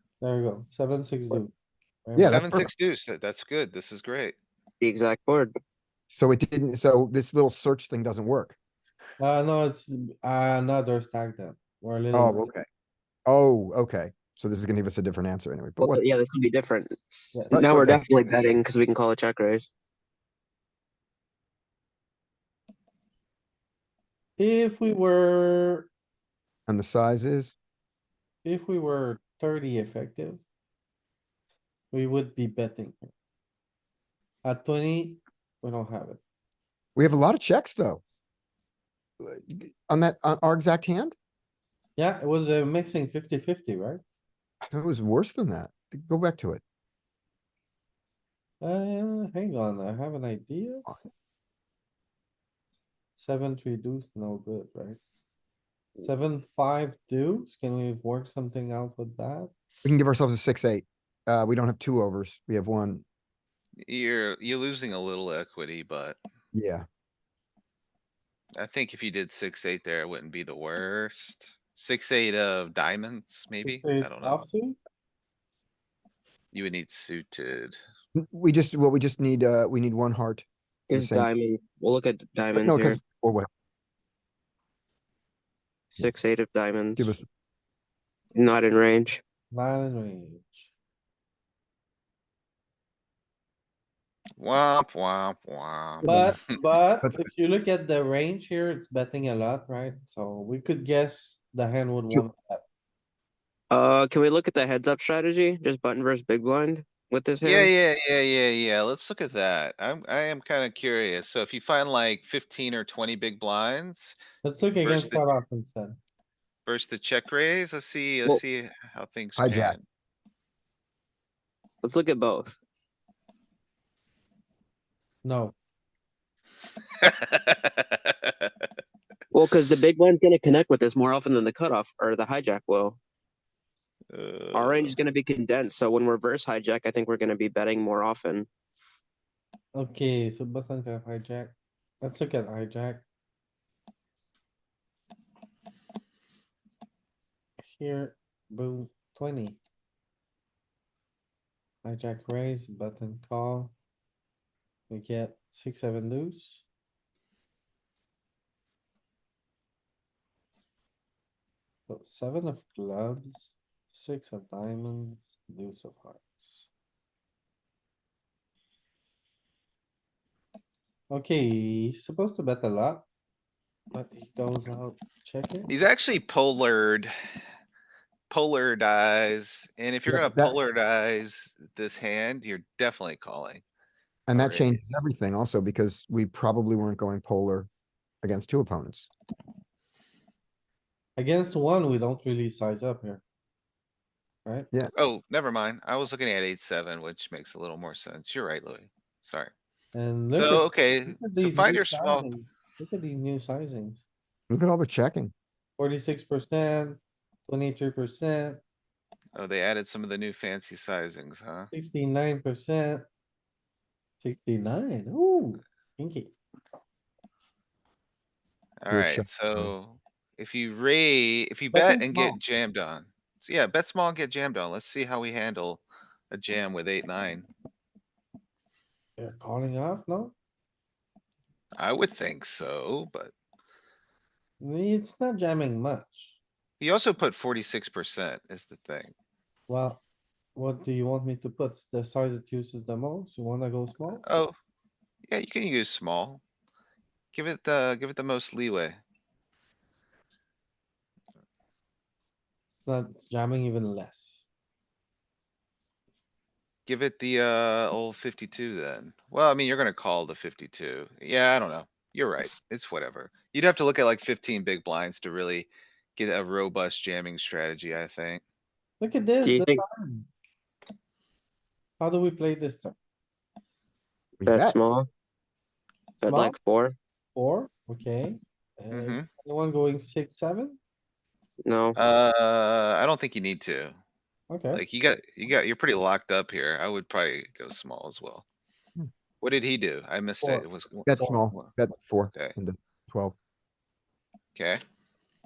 There you go, seven, six, deuce. Very Yeah, good. that's Seven, six deuce, that, that's good, this is great. the exact board. So it didn't, so this little search thing doesn't work. Uh, no, it's uh, another stack then. We're a Oh, little, okay. Oh, okay. So this is gonna give us a different answer anyway, but Well, what, yeah, this will be different. Yeah. Now we're Okay. definitely betting because we can call a check raise. if we were, and the size is? if we were thirty effective. We would be betting. here. At twenty, we don't have it. We have a lot of checks, though. Uh, g- On that, on our exact hand, Yeah, it was a mixing 50-50, right? I thought it was worse than that. Go back to it. Uh, hang on, I have an idea. Okay. Seven, three deuce, no good, right? Mm. Seven, five deuce, can we work something out with that? We can give ourselves a six, eight. Uh, we don't have two overs. We have one. You're, you're losing a little equity, but Yeah, I think if you did six, eight there, it wouldn't be the worst. Six, eight of diamonds, maybe? Six, I eight don't know. offsuit? You would need suited. N- we just, well, we just need, uh, we need one heart. The Is same. diamond. We'll look at diamonds No, here. because, or what, Six, eight of diamonds. give us, Not in range. Nine in range. Womp, womp, womp. But, but That's if you look at the range here, it's betting a lot, right? So we could guess the hand would Two. want that. Uh, can we look at the heads up strategy? Just button versus big blind with this hand. Yeah, yeah, yeah, yeah, yeah. Let's look at that. I'm, I am kinda curious. So if you find like fifteen or twenty big blinds Let's look against the- cutoff instead. versus the check raise, let's see, Well- let's see how things Hijack. pan. Let's look at both. No, Well, because the big blind's gonna connect with this more often than the cutoff or the hijack will. Uh, Our range is gonna be condensed, so when we're verse hijack, I think we're gonna be betting more often. okay, so button to hijack. Let's look at hijack. Here, boom, twenty. Hijack raise, button call. We get six, seven deuce. So Seven of clubs, six of diamonds, deuce of hearts. Okay, he's supposed to bet a lot. But he goes out checking. He's actually polared. Polarize, and if you're Yeah, gonna that- polarize this hand, you're definitely calling. and that Sorry. changes everything also, because we probably weren't going polar against two opponents. Against one, we don't really size up here. Right? Oh, never mind. I was looking at eight, seven, which makes a little more sense. You're right, Louis. Sorry. And look So, at- okay, look at so these find new your small, sizings. Look at these new sizings. Look at all the checking. Forty-six percent, twenty-three percent, oh, they added some of the new fancy sizings, huh? sixty-nine percent. Sixty-nine, ooh, pinky. Good Alright, shot, so if you raise, if you Betting bet and small. get jammed on. So yeah, bet small, get jammed on. Let's see how we handle a jam with eight, nine. They're calling off, no? I would think so, but It's not jamming much. he also put forty-six percent is the thing. Well, what do you want me to put? The size it uses the most? You wanna go small? Oh, yeah, you can use small. Give it the, give it the most leeway. Not jamming even less. Give it the, uh, old fifty-two then. Well, I mean, you're gonna call the fifty-two. Yeah, I don't know. You're right. It's whatever. You'd have to look at like fifteen big blinds to really get a robust jamming strategy, I think. Look at this. Do you this think- time. How do we play this turn? We Bet bet. small, bet Small? like four. Four, okay. Uh, Mm-hmm. Mhm. Anyone going six, seven? No, Uh, I don't think you need to. Okay, Like, you got, you got, you're pretty locked up here. I would probably go small as well. Hmm. What did he do? I missed it. Four. It was. Bet four, small, four. bet four Okay, into twelve. okay.